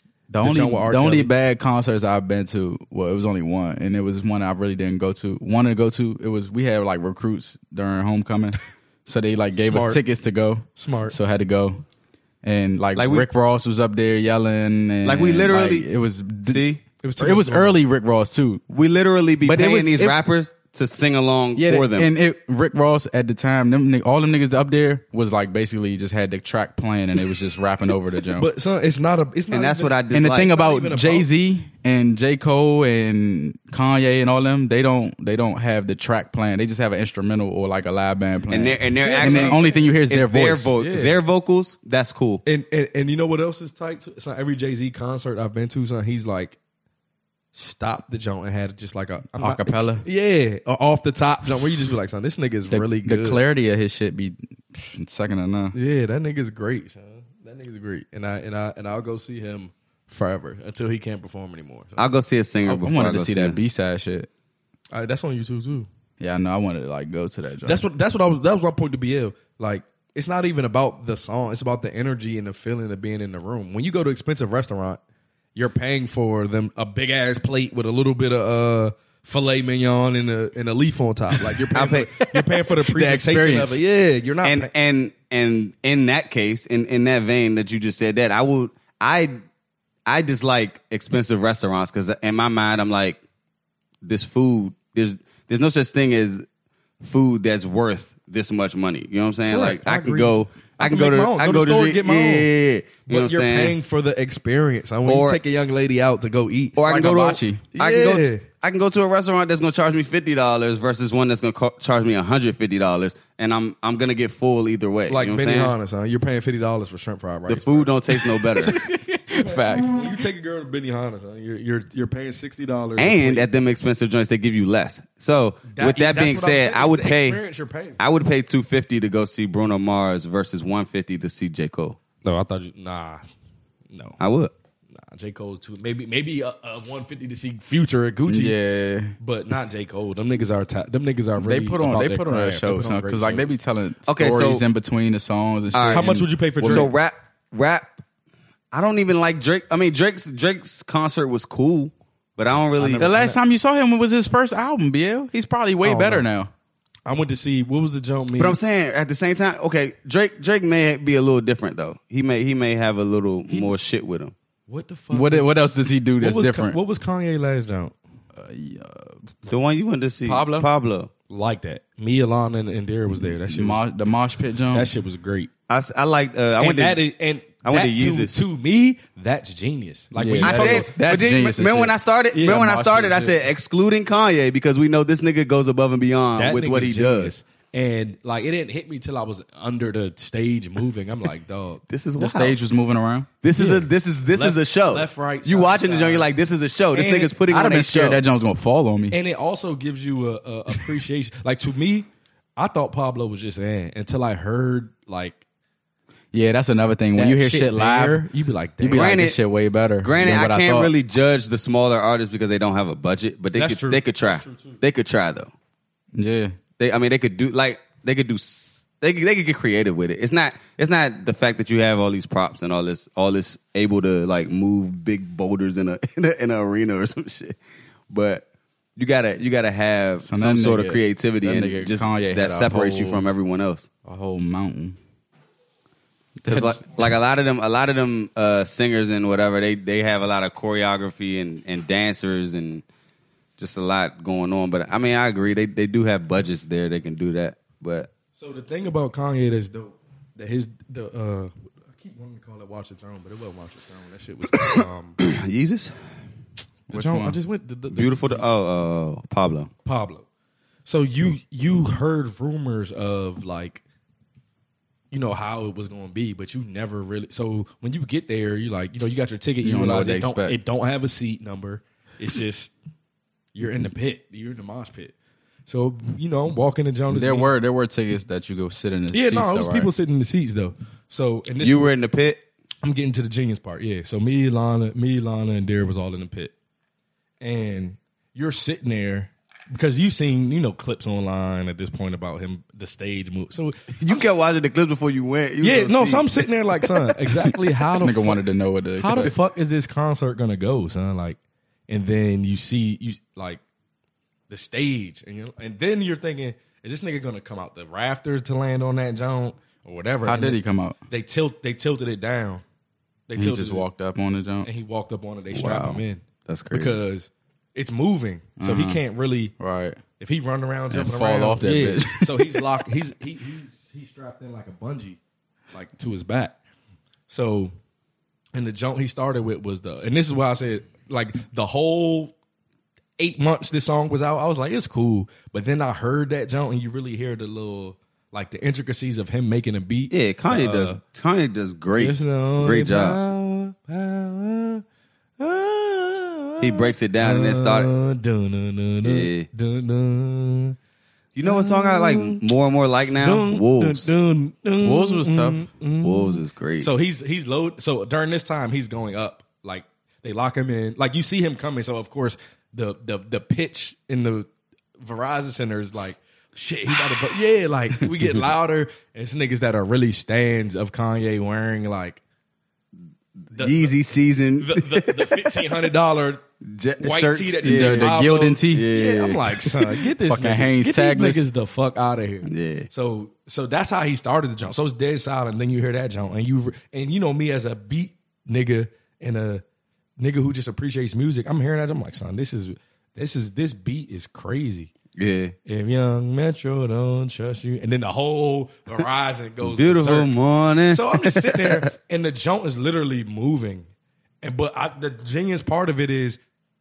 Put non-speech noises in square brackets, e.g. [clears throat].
The only joint with R. the only Kelly. bad concerts I've been to, well, it was only one, and it was one I really didn't go to. Wanted to go to it was we had like recruits during [laughs] homecoming, so they like gave Smart. us tickets to go. Smart. so I had to go, and like, Like we- Rick Ross was up there yelling, and Like, we literally- like, it was See? It was too it was much going early Rick Ross too. we literally be But it paying was- these it- rappers to sing along for them. And it, Rick Ross at the time, them ni- all them niggas up there was like basically just had the track playing and it was just rapping over the jump. But son, it's not a. It's not. and that's even- what I dislike. and the thing even about about- Jay Z and J Cole and Kanye and all them, they don't they don't have the track playing. They just have an instrumental or like a live band playing. and they're and they're Yeah, actually the only thing you hear is it's their voice. vo- Yeah. their vocals. That's cool. And, and and you know what else is tight? Too? It's not every Jay Z concert I've been to. Son, he's like stopped the joint and had just like a I'm not- Acapella. yeah, a off the top joint where you just be like, son, this nigga is the, really the good. clarity of his shit be second to none. yeah, that nigga's great. Son. That nigga's great. And I and I and I'll go see him forever until he can't perform anymore. son. I'll go see a singer. I before wanted to go see that him. B side shit. All right, that's on YouTube too. Yeah, I know. I wanted to like go to that. Joint. That's what that's what I was. That was my point to BL. Like, it's not even about the song. It's about the energy and the feeling of being in the room. When you go to expensive restaurant, you're paying for them a big ass plate with a little bit of uh, filet mignon and a and a leaf on top. [laughs] Like you're paying, pay- for, you're [laughs] paying for the presentation experience. of it. Yeah, you're not. and pay- and and in that case, in in that vein that you just said, that I would I I dislike expensive restaurants because in my mind I'm like this food. There's there's no such thing as food that's worth this much money. You know what I'm saying? Correct. Like I, I can agree. go. I, can go make to my own. I can Go go to the store get and get my yeah, own. yeah, yeah. You know but what I'm you're saying? paying for the experience. I when you Or- take a young lady out to go eat, or I It's can like go hibachi. to I can go Yeah. to, I can go to a restaurant that's gonna charge me fifty dollars versus one that's gonna co- charge me hundred fifty dollars, and I'm I'm gonna get full either way. like you know what I'm saying? Benihana, son, you're paying fifty dollars for shrimp fry, right? The food don't taste no better. [laughs] facts. When you take a girl to Benihana, son, you're you're, you're paying sixty dollars, and at them expensive joints, they give you less. So That- with that that's being what I'm saying. said, It's I would the pay experience you're paying for. I would pay two fifty to go see Bruno Mars versus one fifty to see J Cole. No, I thought you. Nah, no, I would. nah. J Cole's too. Maybe maybe a, a one fifty to see Future at Gucci. Yeah. but not J Cole. Them niggas are. Ta- them niggas are. They Really put on about they their put on a craft. They show put on great because like they shows. be telling Okay, so- stories in between the songs and shit. right. How much And- would you pay for Drake? So rap rap I don't even like Drake. I mean Drake's Drake's concert was cool, but I don't really The last time you saw him was his first album, BL. He's probably way don't better now. I went to see what was the jump me. But I'm saying at the same time, okay, Drake Drake may be a little different though. He may he may have a little more shit with him. what the fuck? What what else does he do that's was Ka- different? what was Kanye last jump? The one you went to see, Pablo? Pablo. Like that. Me, Alon, and, and Dara was there. That shit. Was, Mo- the mosh pit jump. that shit was great. I, s- I liked. Uh, I and went to that is, and I went that to Yeezus. To, to me, that's genius. Like when Yeah, you I That's- said, that's but then, genius and Remember when shit. I started? Yeah, remember when I Marshall started? I shit. said excluding Kanye because we know this nigga goes above and beyond That with what nigga's he genius. does. And like it didn't hit me till I was under the stage moving. I'm like, dog. This is the wild. stage was moving around. This is a this is this Left- is a show. left, right, You side, watching the side. joint? You're like, this is a show. This And nigga's putting I'd on have a been show. scared that jump was gonna fall on me. and it also gives you a, a appreciation. like to me, I thought Pablo was just eh, until I heard like yeah, that's another thing. When that you hear shit, there, live, you be like, you damn. be like, Granted- this shit way better. Granted, than what I can't thought. really judge the smaller artists because they don't have a budget, but they That's could true. they could try. They could try though. Yeah, They I mean they could do like they could do s- they could, they could get creative with it. It's not it's not the fact that you have all these props and all this all this able to like move big boulders in a [laughs] in a, in a arena or some shit. But you gotta you gotta have Son, some that sort of nigga- creativity that and nigga just Kanye had that a separates you whole- from everyone else. a whole mountain. Cause [laughs] like, like a lot of them, a lot of them uh, singers and whatever, they they have a lot of choreography and, and dancers and just a lot going on. But I mean, I agree. They they do have budgets there. They can do that. But [clears throat] So the thing about Kanye that's dope, that his the uh, I keep wanting to call it Watch the Throne, but it wasn't Watch the Throne. That shit was called, um, the Jesus, Which Throne- I one? just went the, the, the beautiful. To, oh, uh, Pablo. Pablo. So you you heard rumors of like, you know how it was going to be, but you never really. So when you get there, you like you know you got your ticket. You, don't know realize what to it don't, expect. it don't have a seat number. It's just you're in the pit. You're in the mosh pit. So you know I'm walking to Jonas. There being- were there were tickets that you go sit in. The yeah seats, no though, it was right? people sitting in the seats though. So and this You were in the pit. I'm getting to the genius part. Yeah. So me, Lana, me, Lana, and Dare was all in the pit, and you're sitting there because you've seen you know clips online at this point about him the stage move. So [laughs] You kept watching the clips before you went. You yeah, was no. asleep. So I'm sitting there like, son, [laughs] exactly how the This nigga fuck, wanted to know what the how [laughs] the fuck is this concert gonna go, son? Like, and then you see you like the stage, and you and then you're thinking, is this nigga gonna come out the rafters to land on that joint or whatever? how And did he come out? They tilt. They tilted it down. They He tilted just it- walked up on the jump. and he walked up on it. They strap Wow. him in. That's crazy. Because it's moving, so he can't really. Right. If he run around, jumping fall around, off that yeah. [laughs] bitch. so he's locked. He's he, he's he's strapped in like a bungee, like to his back. So, and the jump he started with was the, and this is why I said like the whole eight months this song was out. I was like, it's cool, but then I heard that jump, and you really hear the little like the intricacies of him making a beat. Yeah, Kanye does. Kanye does great. It's the only Great job. power, power, ah, He breaks it down and then started. Uh, Dun, dun, dun, dun, Yeah. dun, dun, You know what song I like more and more like now? dun, Wolves. dun, dun, Wolves was tough. Mm-hmm. Wolves is great. So he's he's low. So during this time, he's going up. Like they lock him in. Like you see him coming. So of course the the the pitch in the Verizon Center is like shit. He about to, bu- yeah. Like [laughs] we get louder. And it's niggas that are really stands of Kanye wearing like the- Yeezy season. the the, the fifteen hundred dollar Jet- white shirts. tee that yeah. just The, the Pablo- Gildan tee. Yeah. Yeah, I'm like, son, get this Fucking nigga, Hanes get tagless. these niggas the fuck out of here. Yeah. So so that's how he started the jump. So it's dead silent. Then you hear that jump, and you and you know me as a beat nigga and a nigga who just appreciates music. I'm hearing that. I'm like, son, this is this is this beat is crazy. yeah. If young Metro don't trust you, and then the whole Verizon goes Beautiful berserk. morning. So I'm just sitting there, and the joint is literally moving. And but I, the genius part of it is